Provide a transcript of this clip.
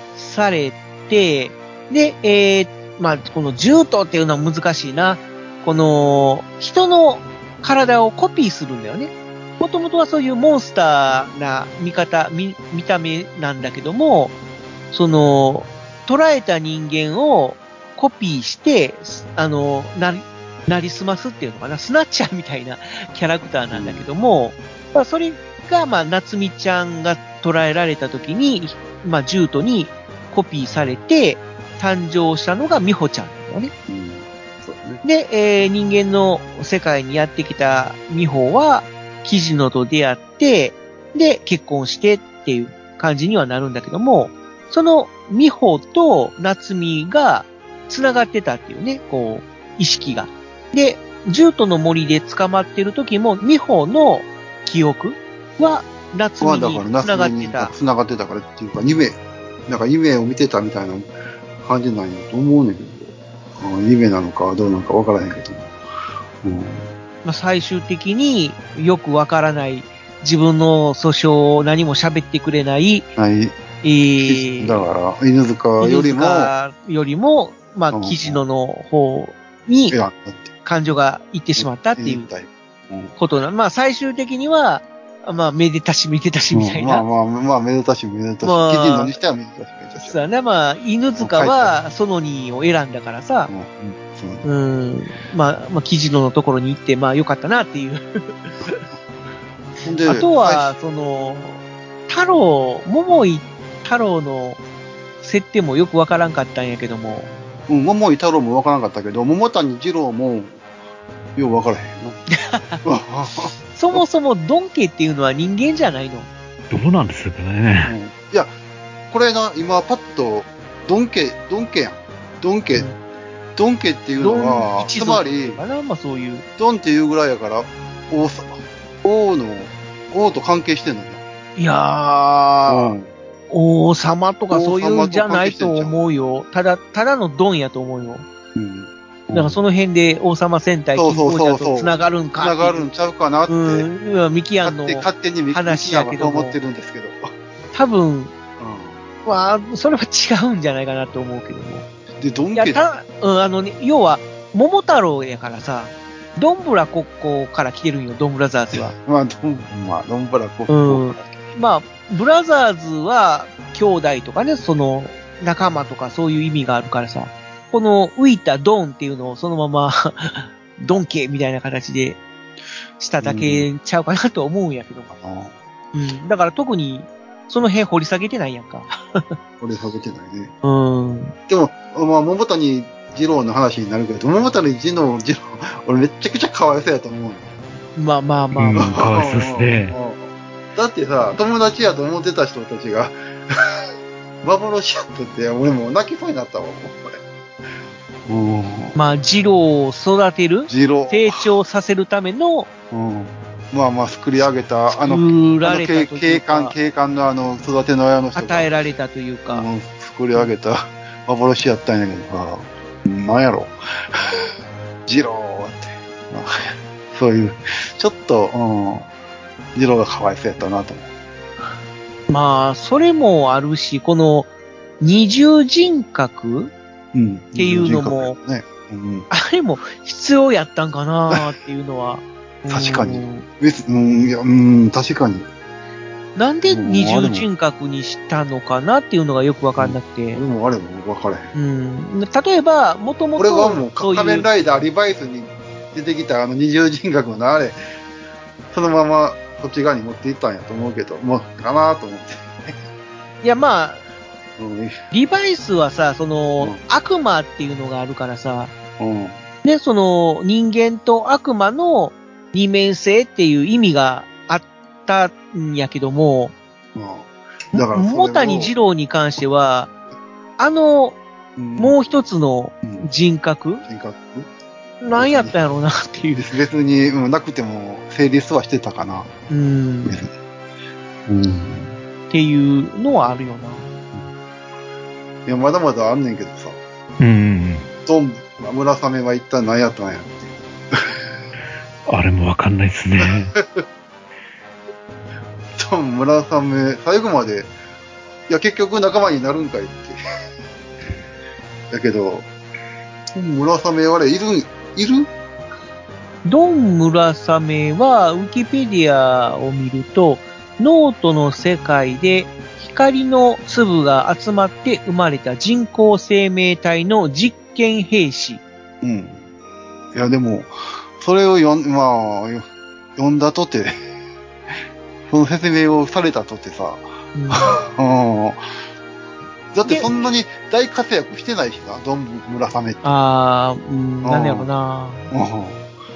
されて、で、えー、まあ、このジュートっていうのは難しいな。この、人の体をコピーするんだよね。もともとはそういうモンスターな見方、見、見た目なんだけども、その、捕らえた人間をコピーして、すあの、なり、なりすますっていうのかな、スナッチャーみたいな キャラクターなんだけども、まあ、それが、まあ、夏美ちゃんが捕らえられた時に、まあ、ジュートにコピーされて、誕生したのが美穂ちゃんだよね。うんそうだね。で、えー人間の世界にやってきた美穂は、キジノと出会って、で、結婚してっていう感じにはなるんだけども、その美穂と夏美が繋がってたっていうね、こう、意識が。で、ジュートの森で捕まってる時も、美穂の記憶は夏まあ美だからに繋が夏っ目にてた。繋がってたからっていうか、夢、なんか夢を見てたみたいな感じなんやと思うねんけど、うん夢なのかどうなのかわからへんけど、うん、まあ、最終的によくわからない、自分の訴訟を何も喋ってくれない、ない、えーだから、犬塚よりも、犬塚よりも、まうあ、ん記事のの方に選んだって。感情がいってしまったってい言うたいうんことな。まあ、最終的には、まあ、めでたしめでたしみたいまあな。まあ、まあ、めでたし、めでたし。記まあ事のにしてはめでたし、めでたし。そうだね。まあ、犬塚は、その2を選んだからさう、んうんそううん。まあ、まあ、記事のところに行って、まあ、よかったなっていう。ほんであと最は、その、太郎、桃井太郎の設定もよくわからんかったんやけども、初うん、桃井太郎もわからなかったけど、桃谷二郎も、ようわからへんな。 そもそもドン家っていうのは人間じゃないの。どうなんですかね。うんいや、これな、今パッと、ドンケ、ドンケやん。ドンケ、ドンケっていうのは、つまり、あら、まあそういう。ドンっていうぐらいやから、王様。王の、王と関係してんのよ。いやー、王様とかそういうんじゃないと思うよ。ただ、ただのドンやと思うよ。うん。だからその辺で王様戦隊、そ金うそう剛そうそう者と繋がるんかつっていなう。がるんちゃうかなって、うん、今ミキアンの勝手、勝手に見話やけども思ってるんですけど。多分、うまあ、それは違うんじゃないかなと思うけども。んで、ドンいや、ケ、た、うん、あのね、要は、桃太郎やからさ、どんぶら国交から来てるんよ、ドンブラザーズは。まあ、ドン、まあ、ドンブラコうんまあ、ブラザーズは、兄弟とかね、その、仲間とかそういう意味があるからさ、この浮いたドンっていうのをそのまま、 ドンケみたいな形でしただけちゃうかなと思うんやけども。あうん。だから特に、その辺掘り下げてないやんか。あ、これ下げてないね。うん。でも、まあ、桃谷二郎の話になるけど、桃谷二郎、二郎、 俺めっちゃくちゃかわいそうやと思うよ。まあまあまあまあ。うんかわいそうっすねうんだってさ、友達やと思ってた人たちが、 幻やったって、俺もう泣きそうになったわ、もうこれ。うん。まあ、ジローを育てる二郎。成長させるための、うん。まあまあ、作り上げた、あの、売らあのれ警たとい警うか官、警官のあの、育ての親の人が与えられたというか、うん、作り上げた 幻やったんやけどさ、なんやろ。 ジローって。 まあそういう、ちょっと、うん、ジローがかわいそうやったなと思う。まあ、それもあるし、この二重人格うん。っていうのもね。うん。。あれも必要やったんかなっていうのは 確かにうん別うん、いや、うん、確かに。なんで二重人格にしたのかなっていうのがよくわかんなくて俺。もあれも分からへん。うん。例えば、もとも俺はもう、と、そう仮い面う、ライダーリバイスに出てきたあの二重人格のあれ、そのままこっち側に持っていったんやと思うけど、もう、かなと思って。いやまあ、うん、リバイスはさ、その、うん悪魔っていうのがあるからさ、うん。ね、その人間と悪魔の二面性っていう意味があったんやけども、だからそれを桃谷二郎に関しては、あの、もう一つのうん人格、人格なんやったんやろうなっていう。別別に、うん、なくても成立はしてたかな。うん。別にうん。っていうのはあるよな。いや、まだまだあんねんけどさ、うん。ドン、村雨は一体何やったんやって。あれもわかんな いですね。ドン、村雨、最後まで、いや、結局仲間になるんかいって。 だけど、ドン村雨はあれ、いるん、いるドン・村雨は、ウィキペディアを見ると、ノートの世界で光の粒が集まって生まれた人工生命体の実験兵士。うん。いや、でも、それを読ん、まあ、よ読んだとて、 その説明をされたとてさ、 うんうんだってでそんなに大活躍してないしな、どんぶらさめって。あー、うん、なんだろうな。うん